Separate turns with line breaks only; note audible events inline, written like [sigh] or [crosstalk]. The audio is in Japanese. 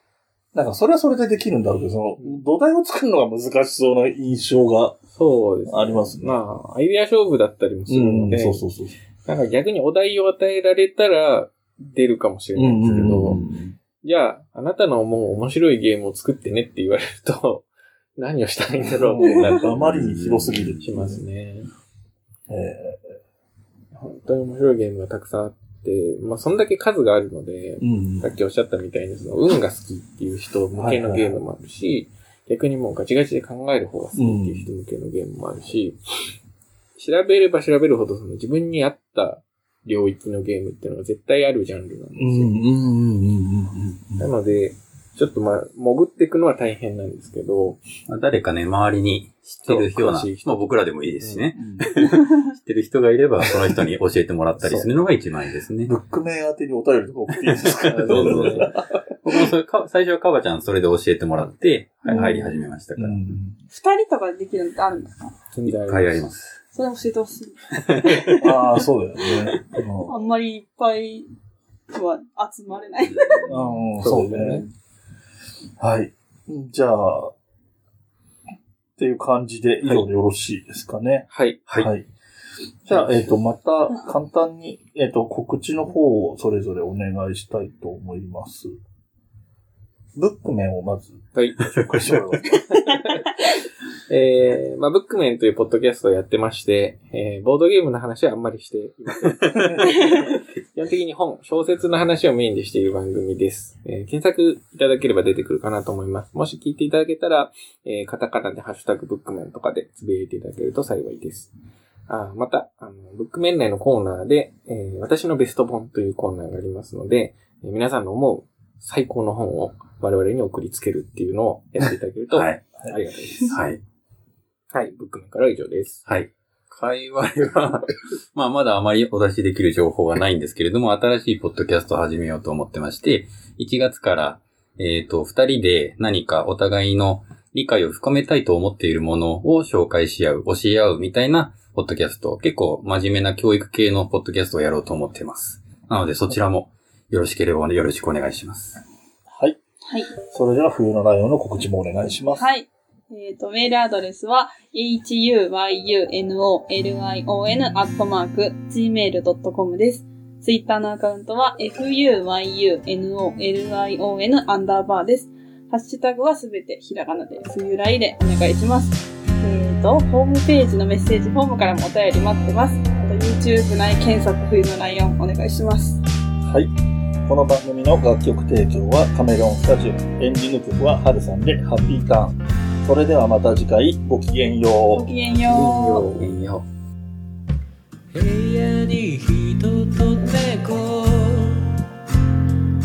なんかそれはそれでできるんだろうけど、その土台を作るのが難しそうな印象が
そうですね。
ありますね。
まあ、アイデア勝負だったりもするので、
そうそうそう。
なんか逆にお題を与えられたら出るかもしれないんですけど、じゃあ、あなたの思う面白いゲームを作ってねって言われると、 [laughs] 何をしたらいいんだろうってなる
あまりに広すぎる。
しますね。
え
本当に面白いゲームがたくさんあって、まあ、そんだけ数があるので
え、うん
さっきおっしゃったみたいに、その、運が好きっていう人向けのゲームもあるし、逆にもうガチガチで考える方が好きっていう人向けのゲームもあるし、調べれば調べるほど、その自分に合った領域のゲームっていうのが絶対あるジャンルなんです
うん
よ。
うんうん
なので、ちょっとまあ、潜っていくのは大変なんですけど、
まあ誰かね、周りに知ってるような
そう詳しい、人
まあ僕らでもいいですしね。
うん。
知ってる人がいれば、その
[laughs]
人に教えてもらったりするのが一番いいですね。
ブック名宛てにお便りとか送っていいですか
あの
どうぞ僕もそれか、最初はかばちゃんそれで教えてもらって、はい入り始めましたから。
二人とかできるのってあるんですか
全然
一回やり
ま
ます。
それ教えてほしい。
ああ、そうだよね。うん
あんまりいっぱいは集まれない。
うん
そ
そうう
ですね
ね。はい。じゃあ、っていう感じで、以上でよろしいですかね。
はい。
はい。
じゃあ、えっ、と、また、簡単に、えっ、と、告知の方をそれぞれお願いしたいと思います。ブック面をま [laughs] ず
はい。
紹介してもらいます。
えー、まあ、ブックメンというポッドキャストをやってまして、えー、ボードゲームの話はあんまりしていませ
[laughs]
ん。基本的に本、小説の話をメインでしている番組です。えー、検索いただければ出てくるかなと思います。もし聞いていただけたら、えー、カタカナでハッシュタグブックメンとかでつぶやいていただけると幸いです。あーまたあの、ブックメン内のコーナーで、えー私のベスト本というコーナーがありますので、えー皆さんの思う最高の本を我々に送りつけるっていうのをやっていただけると、
は
あ
い。
りがたいです。
はい。
はい、ブックメンからは以上です。
はい。界隈は、 [laughs] まあまだあまりお出しできる情報はないんですけれども、新しいポッドキャストを始めようと思ってまして、1月から、えっ、と、2人で何かお互いの理解を深めたいと思っているものを紹介し合う、教え合うみたいなポッドキャスト、結構真面目な教育系のポッドキャストをやろうと思ってます。なのでそちらもよろしければよろしくお願いします。
はい。
はい。
それでは、冬のライオンの告知もお願いします。
はい。えっ、と、メールアドレスは、huyunolion.gmail.com です。ツイッターのアカウントは、fuyunolion アンダーバーです。ハッシュタグはすべてひらがなで、冬来でお願いします。えっ、と、ホームページのメッセージフォームからもお便り待ってます。あと、YouTube 内検索冬のライオンお願いします。
はい。この番組の楽曲提供はカメレオンスタジオ。エンディング曲はハルさんでハッピーターン。それではまた次回ごきげんよう
ご。きげんよう。
ごきげんよう
部屋に人と猫